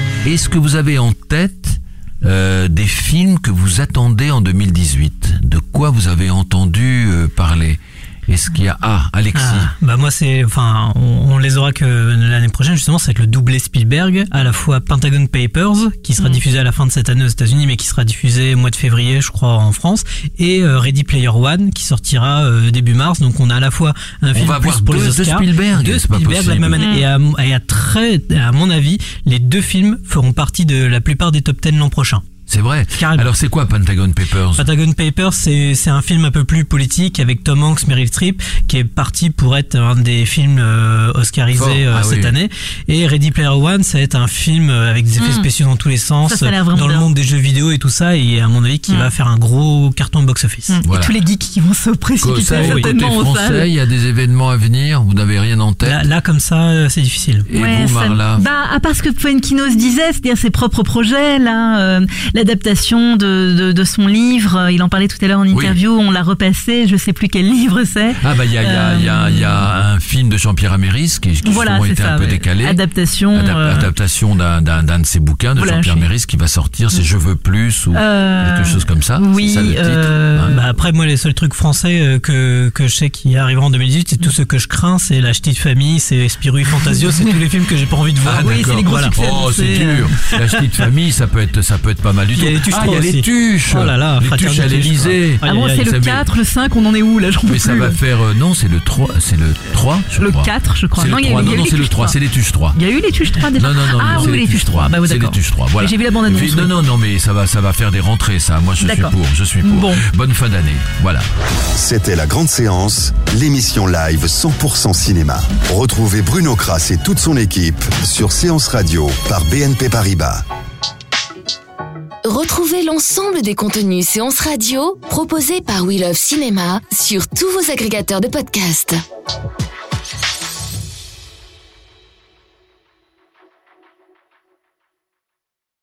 Est-ce que vous avez en tête euh, des films que vous attendez en 2018 De quoi vous avez entendu euh, parler? Est-ce qu'il y a... Ah, Alexis. Ah, bah moi c'est enfin on, on les aura que l'année prochaine justement ça va être le doublé Spielberg à la fois Pentagon Papers qui sera Mm. diffusé à la fin de cette année aux États-Unis mais qui sera diffusé au mois de février je crois en France et euh, Ready Player One qui sortira euh, début mars donc on a à la fois un On film va plus pour deux les de Oscars Spielberg, deux c'est pas Spielberg la possible. même année et à, et à très à mon avis les deux films feront partie de la plupart des top 10 l'an prochain C'est vrai. Carrément. Alors c'est quoi Pentagon Papers? Patagon Papers, c'est c'est un film un peu plus politique avec Tom Hanks, Meryl Streep, qui est parti pour être un des films euh, oscarisés euh, Ah cette oui. année. Et Ready Player One, ça va être un film euh, avec des effets Mm. spéciaux dans tous les sens, Ça, ça dans le monde des jeux vidéo et tout ça, et à mon avis, qui Mm. va faire un gros carton box-office. Mm. Et tous les geeks qui vont se précipiter Ça, côté certainement aux français, il y a des événements à venir, vous n'avez rien en tête? Là, là, comme ça, euh, c'est difficile. Et Ouais, vous, ça- Marla? Bah, à part ce que Fuenkinos disait, c'est-à-dire ses propres projets, là, euh, l'adaptation de, de, de son livre, euh, il en parlait tout à l'heure en interview, on l'a repassé, je sais plus quel livre c'est. Ah bah il y a, il y, y, a, il y a un film de Jean-Pierre Améris qui, qui Voilà, justement c'est était ça, un peu ouais. décalé. Adaptation, Adap- euh, adaptation d'un, d'un, d'un de ses bouquins de Voilà, Jean-Pierre Améris qui va sortir, c'est Je veux plus ou Euh, quelque chose comme ça. Oui, c'est ça le titre. euh, hein. bah après moi les seuls trucs français euh, que, que je sais qui arriveront en 2018, c'est tout ce que je crains, c'est La Petite Famille, c'est Spirou et Fantasio, c'est tous les films que j'ai pas envie de voir. Ah, d'accord. Voilà. Oh, c'est dur. La petite famille, ça peut être, ça peut être pas mal du tout. Il y a les tuches ah, il y a les tuches. Oh là là, les tuches à l'Elysée. Ah bon, c'est le 4, le 5, on en est où là Mais ça va faire, euh, non, c'est le 3, c'est le 3, je Le crois. 4, je crois. Non, le il y a eu- 3. il y a Non, c'est le tuches 3, c'est les tuches 3. Il y a eu les tuches 3 déjà Non, non, non, Ah non, c'est oui, les tuches 3. Bah, c'est les tuches 3. Voilà. Mais J'ai vu la bande annonce. Non, non, non, mais ça va, ça va faire des rentrées, ça. Moi, je suis pour, je suis pour. Bon. Bonne fin d'année. Voilà. C'était la grande séance, l'émission live 100% cinéma. Retrouvez Bruno Kras et toute son équipe sur Séance Radio par BNP Paribas. Retrouvez l'ensemble des contenus séances radio proposés par We Love Cinéma sur tous vos agrégateurs de podcasts.